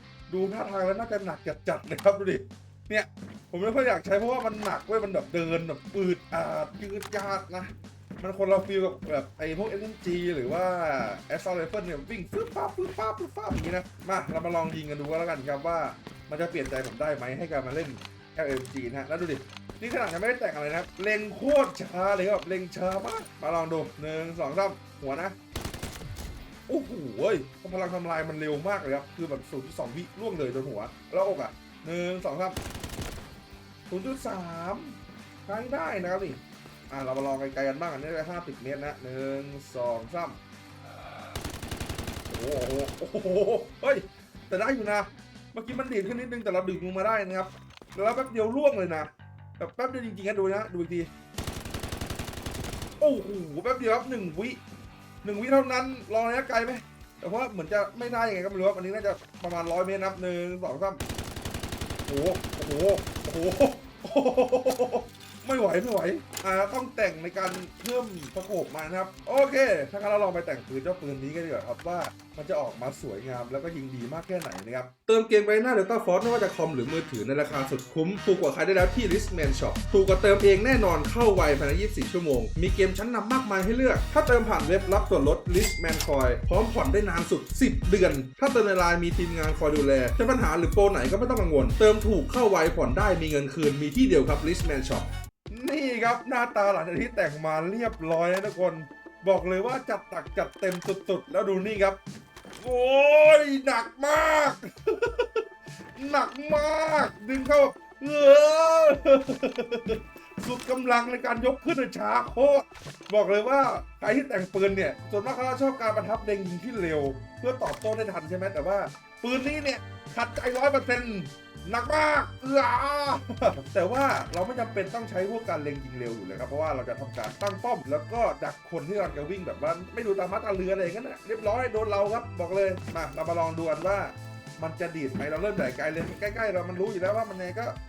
ดูท่าทางแล้วน่าจะหนักจัดๆเลยครับดูดิ เนี่ย ผมไม่ค่อยอยากใช้เพราะว่ามันหนักเว้ยมันแบบเดินแบบปืดอาดยืดยาดนะ มันคนเราฟีลกับแบบไอ้พวก SMG หรือว่า Assault Rifle เนี่ยวิ่งฟึ๊บฟ้าบฟึ๊บฟ้าบฟึ๊บฟ้าบอย่างนี้นะ มาเรามาลองยิงกันดูก็แล้วกันครับว่ามันจะเปลี่ยนใจผมได้ไหมให้การมาเล่น LMG นะฮะแล้วดูดินี่ขนาดยังไม่ได้แต่งอะไรนะเล็งโคตรช้าเลยครับเล็งช้ามากมาลองดูหนึ่งสองสามหัวนะ โอ้โหเว้ยพลังทำลายมันเร็วมากเลยครับ คือแบบศูนย์สองวิล่วงเลยโดนหัว แล้วอกอะหนึ่งสองสามศูนย์จุดสามใช้ได้นะครับนี่ อะเรามาลองไกลๆกันบ้างอันนี้ได้ห้าสิบเมตรนะหนึ่งสองสามโอ้โหโอ้โหเฮ้ย แต่ได้อยู่นะ เมื่อกี้มันดีดขึ้นนิดนึงแต่เราดึงลงมาได้นะครับ แล้วแป๊บเดียวล่วงเลยนะ แบบแป๊บเดียวจริงๆนะดูนะ ดูอีกที โอ้โห แป๊บเดียวครับหนึ่งวิ หนึ่งวิเท่านั้นรอระยะไกลไหมแต่ว่าเหมือนจะไม่ได้ยังไงก็ไม่รู้ครับอันนี้น่าจะประมาณร้อยเมตรนับหนึ่งสองสามโอ้โหโอ้โหโอ้โหโอ้โห ไม่ไหวไม่ไหวอ่าต้องแต่งในการเพิ่มสโคปมานะครับ โอเคถ้างั้นเราลองไปแต่งปืนเจ้าปืนนี้กันดีกว่าครับว่ามันจะออกมาสวยงามแล้วก็ยิงดีมากแค่ไหนนะครับ เติมเกมไปหน้า Delta Force ไม่ว่าจะคอมหรือมือถือในราคาสุดคุ้ม ถูกกว่าใครได้แล้วที่ Listman Shop ถูกกว่าเติมเองแน่นอนเข้าไวภายใน 24 ชั่วโมง มีเกมชั้นนำมากมายให้เลือก ถ้าเติมผ่านเว็บรับส่วนลด Listman Coin พร้อมผ่อนได้นานสุด 10 เดือน ถ้าเติมในไลน์มีทีมงานคอยดูแลจะปัญหาหรือโปรไหนก็ไม่ต้องกังวล เติมถูกเข้าไวผ่อนได้มีเงินคืนมีที่เดียวครับ Listman Shop นี่ครับหน้าตาหลังจากที่แต่งมาเรียบร้อยแล้วทุกคน บอกเลยว่าจัดตักจัดเต็มสุดๆ แล้วดูนี่ครับ โอ้ยหนักมาก หนักมาก ดึงเข้าเออสุดกำลังในการยกขึ้นช้าโคตรบอกเลยว่าใครที่แต่งปืนเนี่ย ส่วนมากเขาชอบการประทับเล็งยิงที่เร็ว เพื่อตอบโต้ได้ทันใช่ไหมแต่ว่า ปืนนี้เนี่ยขัดใจร้อยเปอร์เซ็นต์ หนักมากเออแต่ว่าเราไม่จำเป็นต้องใช้พวกการเล็งยิงเร็วอยู่เลยครับ เพราะว่าเราจะทำการตั้งป้อม แล้วก็ดักคนที่กำลังจะวิ่งแบบว่าไม่ดูตามมาตาเรืออะไรอย่างนั้นนะเรียบร้อยโดนเราครับบอกเลยมาเรามาลองดูกันว่า มันจะดีดไหมเราเริ่มใหญ่ไกลเลยใกล้ๆเรามันรู้อยู่แล้วว่ามันไงก็